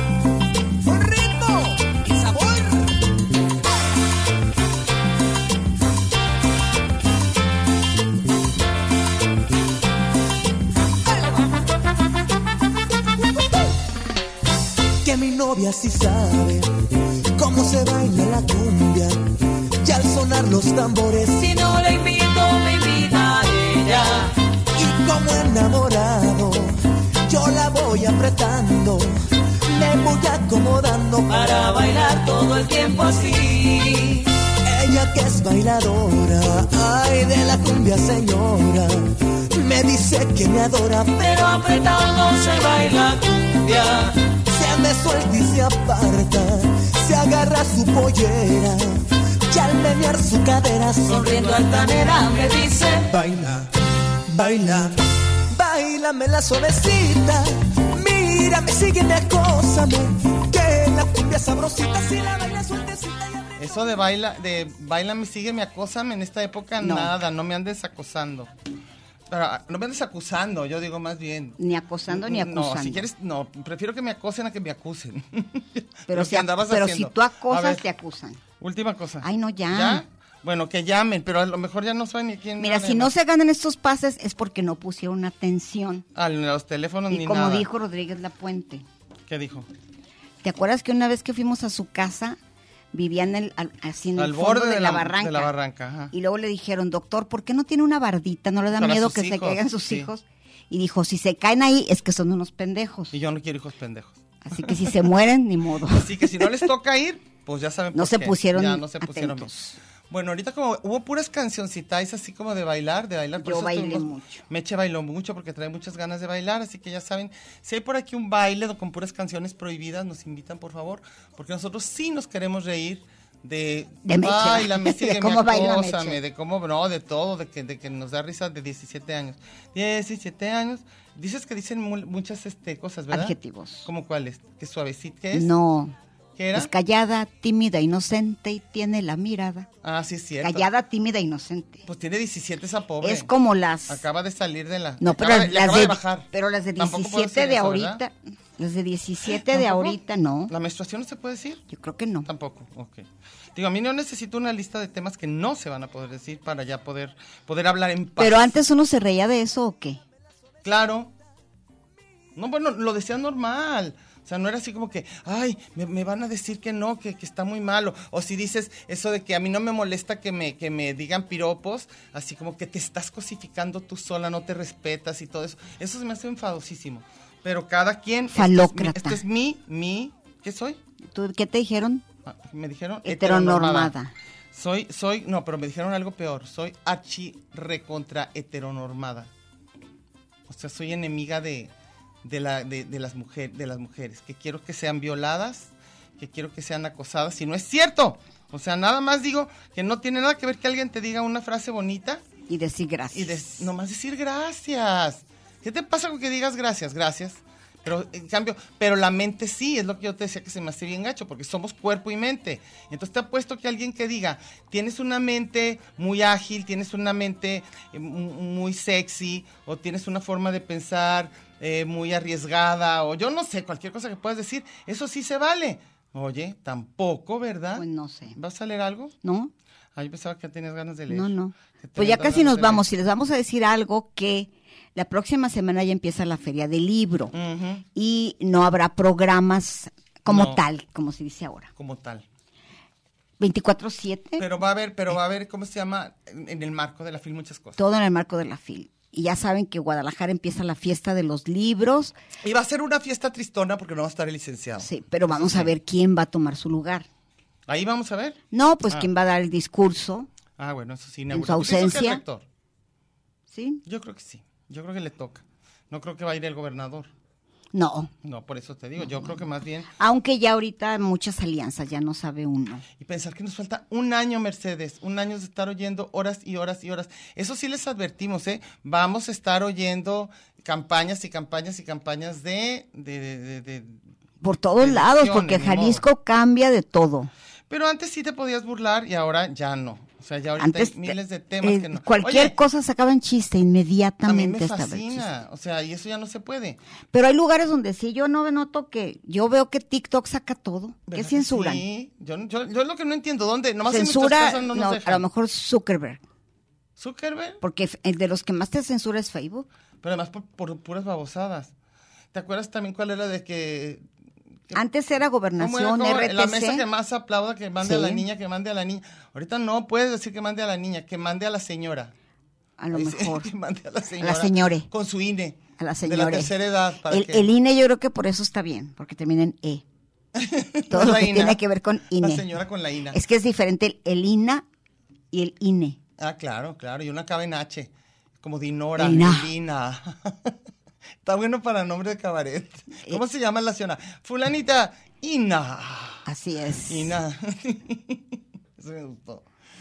Con ritmo y sabor. Que mi novia sí sabe cómo se baila la cumbia. Y al sonar los tambores Si no le invito, me invita ella. Y como enamorado, yo la voy apretando, me voy acomodando Para bailar todo el tiempo así. Ella que es bailadora, ay de la cumbia señora, me dice que me adora, Pero apretado se baila cumbia. se me suelta y se aparta, se agarra su pollera, y al menear su cadera Sonriendo altanera me dice. Baila, baila, bailame la suavecita. Mírame, sígueme, acósame. Que la cumbia es sabrosita, si la baila sueltecita y abre- Eso de baila, de bailame, sígueme, acósame en esta época, nada, no me andes acosando. Pero, ah, no me andes acusando, yo digo más bien. Mm, Ni acosando ni acusando. No, si quieres, no, prefiero que me acosen a que me acusen. pero Lo si, que andabas pero si haciendo. tú A ver, acosas, te acusan. Última cosa. Ay, no, ya. Bueno, que llamen, pero a lo mejor ya no saben ni quién. Mira, si no se ganan estos pases es porque no pusieron atención. A los teléfonos Y Ah, ni como nada. dijo Rodríguez Lapuente, ¿Qué dijo? ¿te acuerdas que una vez que fuimos a su casa, vivían el, al, así en Al el fondo borde de, de la, la- barranca? de la barranca, ajá. Y luego le dijeron, doctor, ¿por qué no tiene una bardita? ¿No le da Para miedo sus que se hijos, caigan sus sí. hijos? Y dijo, si se caen ahí es que son unos pendejos. Y yo no quiero hijos pendejos. Así que si se mueren, ni modo. Así que si no les toca ir, pues ya saben No por se qué. pusieron Ya, no se pusieron atentos. bien. Bueno, ahorita como hubo puras cancioncitas así como de bailar, de bailar. Yo eso bailé tuvimos- mucho. Meche bailó mucho porque trae muchas ganas de bailar, así que ya saben, si hay por aquí un baile do- con puras canciones prohibidas, nos invitan por favor, porque nosotros sí nos queremos reír de, De Meche. Báilame, De sígueme, cómo baila acósame, Meche. de cómo, no, de todo, de que, de que nos da risa de 17 años. 17 años. Dices que dicen mu- muchas este, cosas, ¿verdad? Adjetivos. ¿Cómo cuáles? ¿Que suavecito que es? No. ¿Qué era? Es callada, tímida, inocente y tiene la mirada. Ah, sí, es cierto. Callada, tímida, inocente. Pues tiene 17 esa pobre. Es como las... Acaba de salir de la. No, le pero acaba de- le las, acaba de, de bajar. pero las de Tampoco puedo 17 decir de eso, ahorita, ¿verdad? las de 17 de ¿Tampoco? ahorita no. ¿La menstruación no se puede decir? Yo creo que no. Tampoco, ok. Digo, a mí no necesito una lista de temas que no se van a poder decir para ya poder, poder hablar en paz. Pero antes uno se reía de eso o qué? Claro. No, bueno, lo decía normal. O sea, no era así como que, ay, me, me van a decir que no, que, que está muy malo. O si dices eso de que a mí no me molesta que me, que me digan piropos, así como que te estás cosificando tú sola, no te respetas y todo eso. Eso se me hace enfadosísimo. Pero cada quien... esto es mi- Falócrata. Esto es mi, mi, ¿qué soy? ¿Tú, ¿Qué te dijeron? Ah, Me dijeron Heteronormada. Soy, soy, no, pero me dijeron algo peor. Soy archi recontra heteronormada. O sea, soy enemiga de, de, la, de, de las mujer, de las mujeres. Que quiero que sean violadas, que quiero que sean acosadas. Y no es cierto. O sea, nada más digo que no tiene nada que ver que alguien te diga una frase bonita Y decir gracias. y de- nomás decir gracias. ¿Qué te pasa con que digas gracias? Gracias. Pero en cambio, pero la mente sí, es lo que yo te decía que se me hace bien gacho, porque somos cuerpo y mente. Entonces te apuesto que alguien que diga, tienes una mente muy ágil, tienes una mente eh, mu- muy sexy, o tienes una forma de pensar eh, muy arriesgada, o yo no sé, cualquier cosa que puedas decir, eso sí se vale. Oye, tampoco, ¿verdad? Pues no sé. ¿Vas a leer algo? ¿No? Ah, yo pensaba que tenías ganas de leer. No, no. Que Pues ya tenías casi ganas nos de leer. vamos y les vamos a decir algo que la próxima semana ya empieza la feria del libro Ujú, y no habrá programas como No. tal, como se dice ahora. como tal. 24/7, Pero va a haber, pero va a haber, ¿cómo se llama? En, en el marco de la film muchas cosas. todo en el marco de la FIL. Y ya saben que Guadalajara empieza la fiesta de los libros, Y va a ser una fiesta tristona porque no va a estar el licenciado. sí, pero vamos a ver quién va a tomar su lugar. Ahí vamos a ver. No, pues Ah. quién va a dar el discurso, Ah, bueno, eso sí, su inaugura- Yo pienso que el ausencia. rector. ¿sí? Yo creo que sí. Yo creo que le toca. No creo que va a ir el gobernador. No, No, por eso te digo. Yo creo que más bien. aunque ya ahorita muchas alianzas, ya no sabe uno. Y pensar que nos falta un año, Mercedes, un año de estar oyendo horas y horas y horas. Eso sí les advertimos, ¿eh? Vamos a estar oyendo campañas y campañas y campañas de- de- de- de- de Por todos lados, Elecciones, porque ni modo. Jalisco cambia de todo. Pero antes sí te podías burlar y ahora ya no. O sea, ya ahorita Antes hay miles de temas eh, que no. Cualquier Oye, cosa sacaba en chiste A mí inmediatamente. me estaba el chiste. fascina. O sea, y eso ya no se puede. Pero hay lugares donde sí, yo no noto que, yo veo que TikTok saca todo. ¿Qué ¿Verdad censuran? Sí, yo, yo, yo lo que no entiendo, ¿dónde? Nomás en muchas Censura, casas no, no nos a dejan. lo mejor Zuckerberg, Zuckerberg, porque f- el de los que más te censura es Facebook. pero además por, por puras babosadas. ¿Te acuerdas también cuál era de que... que- Antes era ¿cómo era? gobernación, ¿Cómo era? RTC. La mesa que más aplauda, que mande a la Sí. niña, que mande a la niña. Ahorita no puedes decir que mande a la niña, que mande a la señora. A lo Ahí sí, mejor. que mande a la señora. señore. Con su INE. A la De señora. E. la tercera edad. para el, que- el INE yo creo que por eso está bien, porque termina en E. Todo No, lo la que INA. tiene que ver con INE. La señora con la INA. Es que es diferente el, el INA y el E. INE. Ah, claro, claro. Y una acaba en H. Como Dinora, Ina. Lina. Está bueno para nombre de cabaret. Eh. ¿Cómo se llama la señora? Fulanita Ina. Así es. Ina. Eso me gustó.